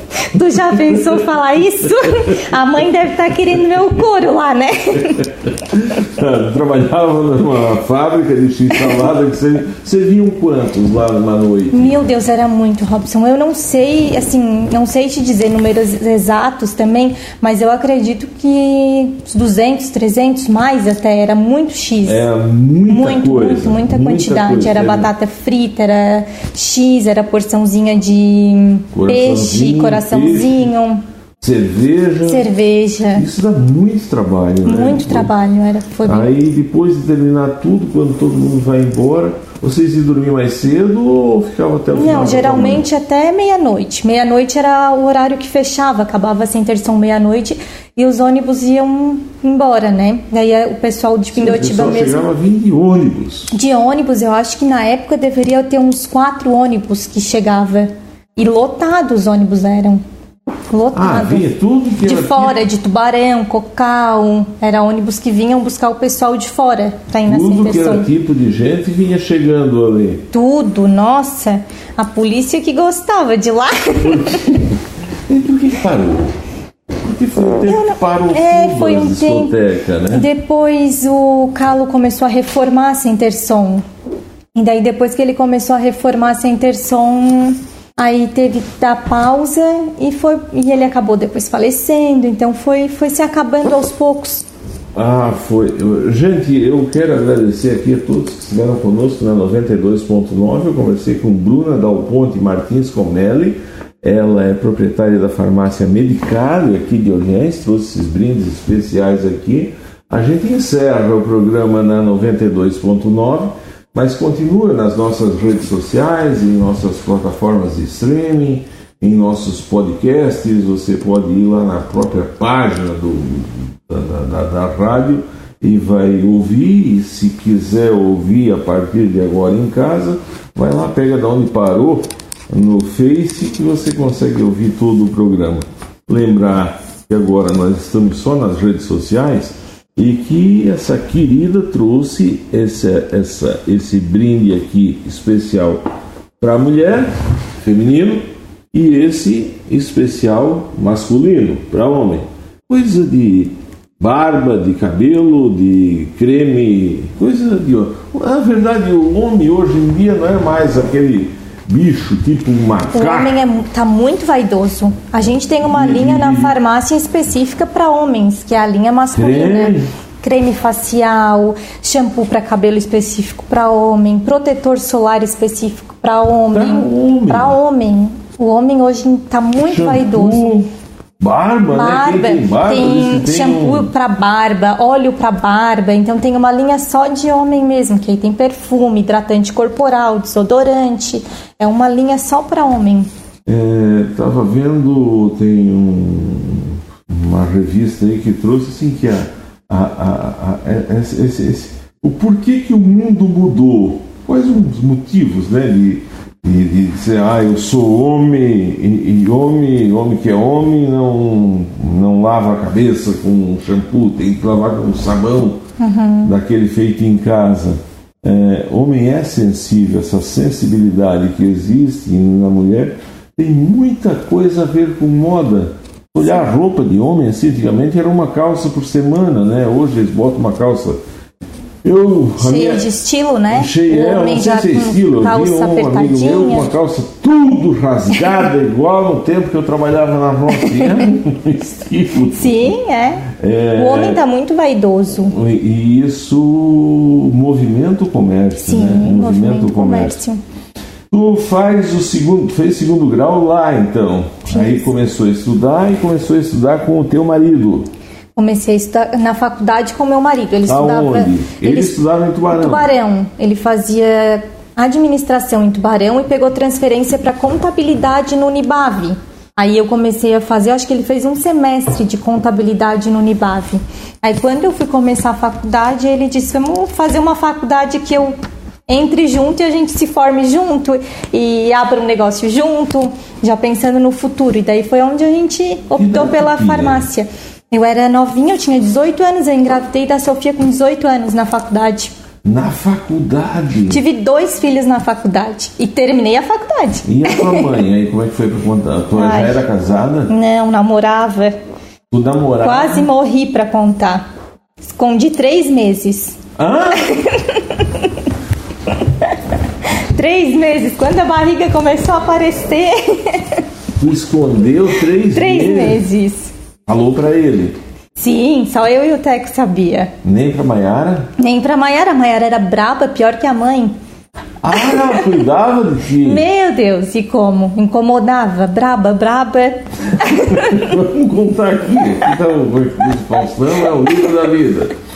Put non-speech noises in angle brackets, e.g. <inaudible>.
Tu já pensou falar isso? A mãe deve estar tá querendo ver o couro lá, né? <laughs> Trabalhava numa fábrica de x-salada que você, você viu quantos lá numa noite? Meu Deus, era muito, Robson. Eu não sei, assim, não sei te dizer números exatos também, mas eu acredito que 200, 300 mais até, era muito X. Era muita muito, coisa. Muito, muita, muita quantidade. Coisa, era batata frita, era X, era porçãozinha de peixe, coraçãozinho. Cerveja. Cerveja. Isso dá muito trabalho, né? Muito trabalho, era. Foi Aí depois de terminar tudo, quando todo mundo vai embora, vocês iam dormir mais cedo ou ficavam até o final? Não, geralmente até meia-noite. Meia-noite era o horário que fechava, acabava sem interdição meia-noite e os ônibus iam embora, né? Daí o pessoal de Pindotiba mesmo. chegava a vir de ônibus. De ônibus, eu acho que na época deveria ter uns quatro ônibus que chegava. E lotados os ônibus eram. Ah, vinha tudo que de fora, tipo- de Tubarão, Cocal, era ônibus que vinham buscar o pessoal de fora para ir na Tudo que era tipo de gente vinha chegando ali. Tudo, nossa, a polícia que gostava de lá. E por que parou? Porque foi um tempo que parou É, tudo foi um tempo. discotecas, né? Depois o Calo começou a reformar a Centerson. E daí depois que ele começou a reformar a Centerson, aí teve que dar pausa e foi e ele acabou depois falecendo, então foi foi se acabando aos poucos. Ah, foi. Gente, eu quero agradecer aqui a todos que estiveram conosco na 92.9. Eu conversei com Bruna Dal Ponte Martins Comelli. Ela é proprietária da farmácia Medicale aqui de Orleans, trouxe esses brindes especiais aqui. A gente encerra o programa na 92.9, mas continua nas nossas redes sociais, em nossas plataformas de streaming, em nossos podcasts. Você pode ir lá na própria página do, da, da, da- rádio e vai ouvir. E se quiser ouvir a partir de agora em casa, vai lá, pega da onde parou no Face que você consegue ouvir todo o programa. Lembrar que agora nós estamos só nas redes sociais e que essa querida trouxe essa, essa, esse brinde aqui especial para a mulher, feminino, e esse especial masculino, para homem. Coisa de barba, de cabelo, de creme, coisa de. Na verdade, o homem hoje em dia não é mais aquele bicho tipo um O macaco. homem é, mu- tá muito vaidoso. A gente tem uma linha na farmácia específica para homens, que é a linha masculina. Creme. Creme facial, shampoo para cabelo específico para homem, protetor solar específico para homem. Pra homem. Pra homem. O homem hoje tá muito Shampoo, vaidoso. Barba, Barba, né? Tem barba, tem tem shampoo um- pra barba, óleo pra barba, então tem uma linha só de homem mesmo, que aí tem perfume, hidratante corporal, desodorante, é uma linha só pra homem. É, tava vendo, tem um- uma revista aí que trouxe assim que a, a, a- a- é- esse, esse- esse- o porquê que o mundo mudou, quais os motivos, né, de, de dizer, ah, eu sou homem e, e homem, homem que é homem não não lava a cabeça com shampoo, tem que lavar com sabão daquele feito em casa. É, homem é sensível, essa sensibilidade que existe na mulher tem muita coisa a ver com moda. Olhar a roupa de homem, assim, antigamente era uma calça por semana, né? Hoje eles botam uma calça. Eu, a Cheia minha- de estilo, né? Cheia, o é, homem não sei já se é estilo. Eu vi calça um amigo meu com uma calça tudo rasgada, <laughs> igual no tempo que eu trabalhava na <laughs> estilo. Sim, é. É. O homem tá muito vaidoso. E isso movimenta o comércio, Sim, né? movimento do comércio. Tu faz o segundo, fez segundo grau lá então. Aí começou a estudar e começou a estudar com o teu marido. Comecei a estudar na faculdade com meu marido. Ele estudava. Aonde? Ele, estudava em Tubarão. Tubarão. Ele fazia administração em Tubarão e pegou transferência para contabilidade no Unibave. Aí eu comecei a fazer, acho que ele fez um semestre de contabilidade no Unibave. Aí quando eu fui começar a faculdade, ele disse: "Vamos fazer uma faculdade que eu entre junto e a gente se forme junto e abra um negócio junto, já pensando no futuro". E daí foi onde a gente optou pela farmácia. Eu era novinha, eu tinha 18 anos, eu engravidei da Sofia com 18 anos na faculdade. Na faculdade. Tive dois filhos na faculdade e terminei a faculdade. E a tua <laughs> mãe aí, como é que foi pra contar? Tu já Ai. era casada? Não, namorava. Tu namorava? Quase morri pra contar. Escondi três meses. Hã? <laughs> Três meses. Quando a barriga começou a aparecer. Tu escondeu três, três meses. meses. Falou pra ele. Sim, só eu e o Teco sabia. Nem pra Maiara? Nem pra Maiara. A Maiara era braba, pior que a mãe. Ah, ela cuidava de ti. <laughs> Meu Deus, e como? Incomodava. Braba, braba. Vamos contar aqui. Então, o Faustão é o livro da vida.